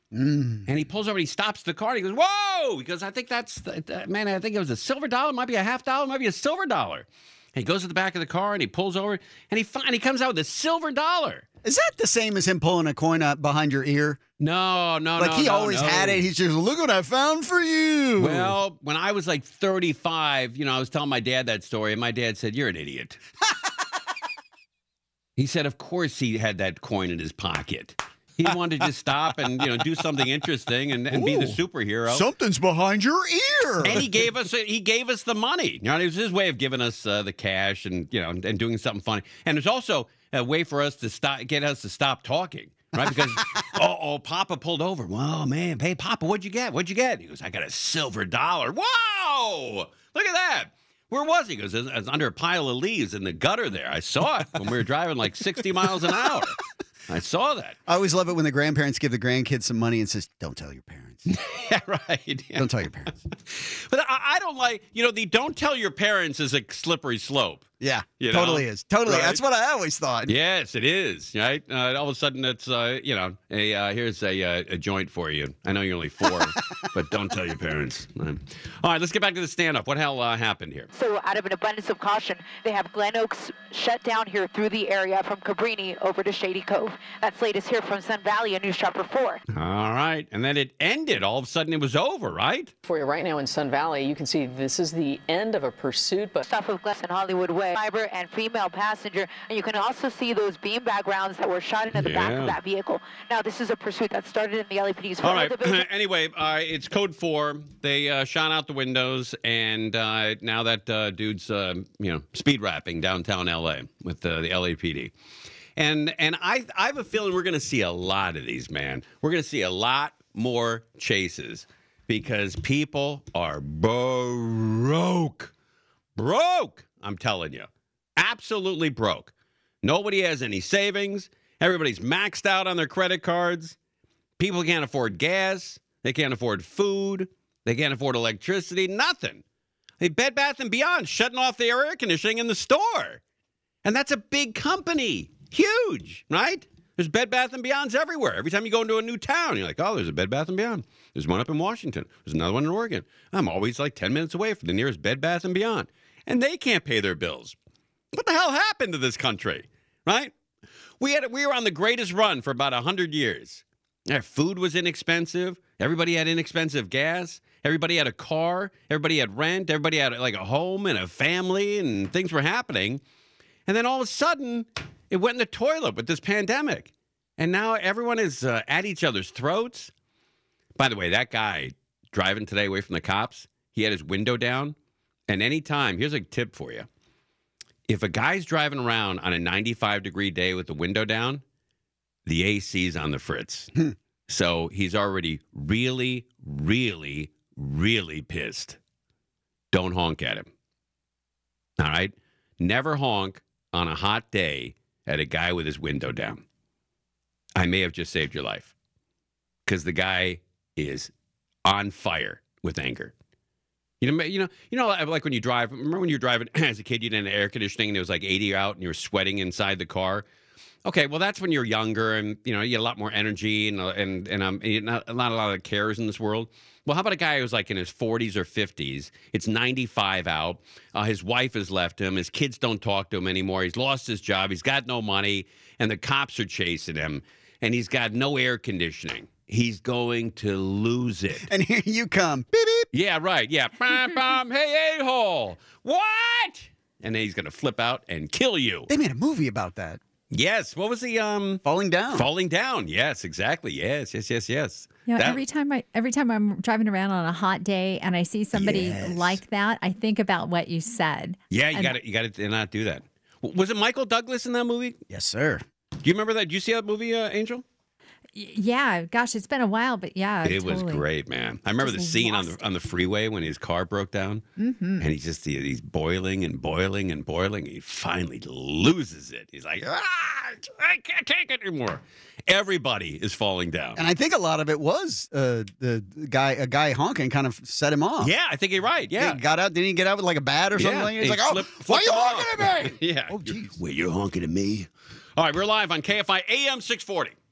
Mm. And he pulls over, and he stops the car, and he goes, Whoa! Because I think that's, the, man, I think it was a silver dollar, might be a half dollar, might be a silver dollar. And he goes to the back of the car and he pulls over and he find, he comes out with a silver dollar. Is that the same as him pulling a coin out behind your ear? No, no, no. like no, he no, always no. had it. He's just look what I found for you. Well, when I was like 35, you know, I was telling my dad that story, and my dad said, You're an idiot. he said, Of course he had that coin in his pocket. He wanted to just stop and, you know, do something interesting and, and be the superhero. something's behind your ear. and he gave us he gave us the money. You know, it was his way of giving us uh, the cash and you know and doing something funny. And it's also a way for us to stop get us to stop talking. Right, because oh, oh, Papa pulled over. Whoa, man, hey, Papa, what'd you get? What'd you get? He goes, I got a silver dollar. Whoa, look at that. Where was he? He goes, it's under a pile of leaves in the gutter there. I saw it when we were driving like 60 miles an hour. I saw that. I always love it when the grandparents give the grandkids some money and says, "Don't tell your parents. yeah, right. Yeah. Don't tell your parents." But I, I don't like, you know, the don't tell your parents is a slippery slope. Yeah, You know? totally is. Totally. Right? That's what I always thought. Yes, it is. Right. Uh, all of a sudden, it's uh, you know, a uh, here's a, uh, a joint for you. I know you're only four, but don't tell your parents. Um, All right, let's get back to the stand up. What hell uh, happened here? So, out of an abundance of caution, they have Glen Oaks shut down here through the area from Cabrini over to Shady Cove. That's latest here from Sun Valley, a News Chopper 4. All right, and then it ended. All of a sudden, it was over. Right. For you right now in Sun Valley, you can see this is the end of a pursuit, but Stuff of Glen and Hollywood Way, and female passenger. And you can also see those beanbag rounds that were shot into the back of that vehicle. Now, this is a pursuit that started in the LAPD's All right. Anyway, uh, it's code four. They uh, shot out the windows, and uh, now that uh, dude's uh, you know speed rapping downtown LA with uh, the LAPD. And and I I have a feeling we're going to see a lot of these, man. We're going to see a lot more chases because people are broke, broke. I'm telling you, absolutely broke. Nobody has any savings. Everybody's maxed out on their credit cards. People can't afford gas. They can't afford food. They can't afford electricity. Nothing. Hey, Bed Bath and Beyond shutting off the air conditioning in the store, and that's a big company, huge, right? There's Bed Bath and Beyonds everywhere. Every time you go into a new town, you're like, oh, there's a Bed Bath and Beyond. There's one up in Washington. There's another one in Oregon. I'm always like 10 minutes away from the nearest Bed Bath and Beyond. And they can't pay their bills. What the hell happened to this country? Right? We had we were on the greatest run for about hundred years. Our food was inexpensive. Everybody had inexpensive gas. Everybody had a car. Everybody had rent. Everybody had like a home and a family, and things were happening. And then all of a sudden, it went in the toilet with this pandemic. And now everyone is uh, at each other's throats. By the way, that guy driving today away from the cops, he had his window down. And anytime, here's a tip for you if a guy's driving around on a 95 degree day with the window down, the AC's on the fritz. Hmm. so he's already really, really, really pissed. Don't honk at him. All right? Never honk on a hot day at a guy with his window down. I may have just saved your life because the guy is on fire with anger. You know, you know, you know, like when you drive. Remember when you were driving as a kid, you didn't have air conditioning, and it was like 80 out, and you were sweating inside the car. Okay, well, that's when you're younger, and you know, you get a lot more energy, and and and um, not, not a lot of cares in this world. Well, how about a guy who's like in his 40s or 50s? It's 95 out. Uh, his wife has left him. His kids don't talk to him anymore. He's lost his job. He's got no money, and the cops are chasing him, and he's got no air conditioning. He's going to lose it. And here you come. Beep, beep. Yeah, right. Yeah. Bam, bam. Hey, a hole. What? And then he's going to flip out and kill you. They made a movie about that. Yes. What was the um falling down? Falling down. Yes, exactly. Yes, yes, yes, yes. Yeah, That- every time I every time I'm driving around on a hot day and I see somebody Yes. like that, I think about what you said. yeah, you got to you got to not do that. Was it Michael Douglas in that movie? Yes, sir. Do you remember that? Did you see that movie, uh, Angel? Y- Yeah, gosh, it's been a while, but yeah, it was great, man. I remember the scene on the on the freeway when his car broke down, Mhm. and he's just he- he's boiling and boiling and boiling. He finally loses it. He's like, ah, I can't take it anymore. Everybody is falling down. And I think a lot of it was uh, the guy, a guy honking, kind of set him off. Yeah, I think you're right. Yeah. He got out. Didn't he get out with like a bat or something? Yeah, like? He's he like, oh, why are you flipped him honking at me? yeah. Oh, geez. Wait, you're honking at me? All right, we're live on KFI AM 640.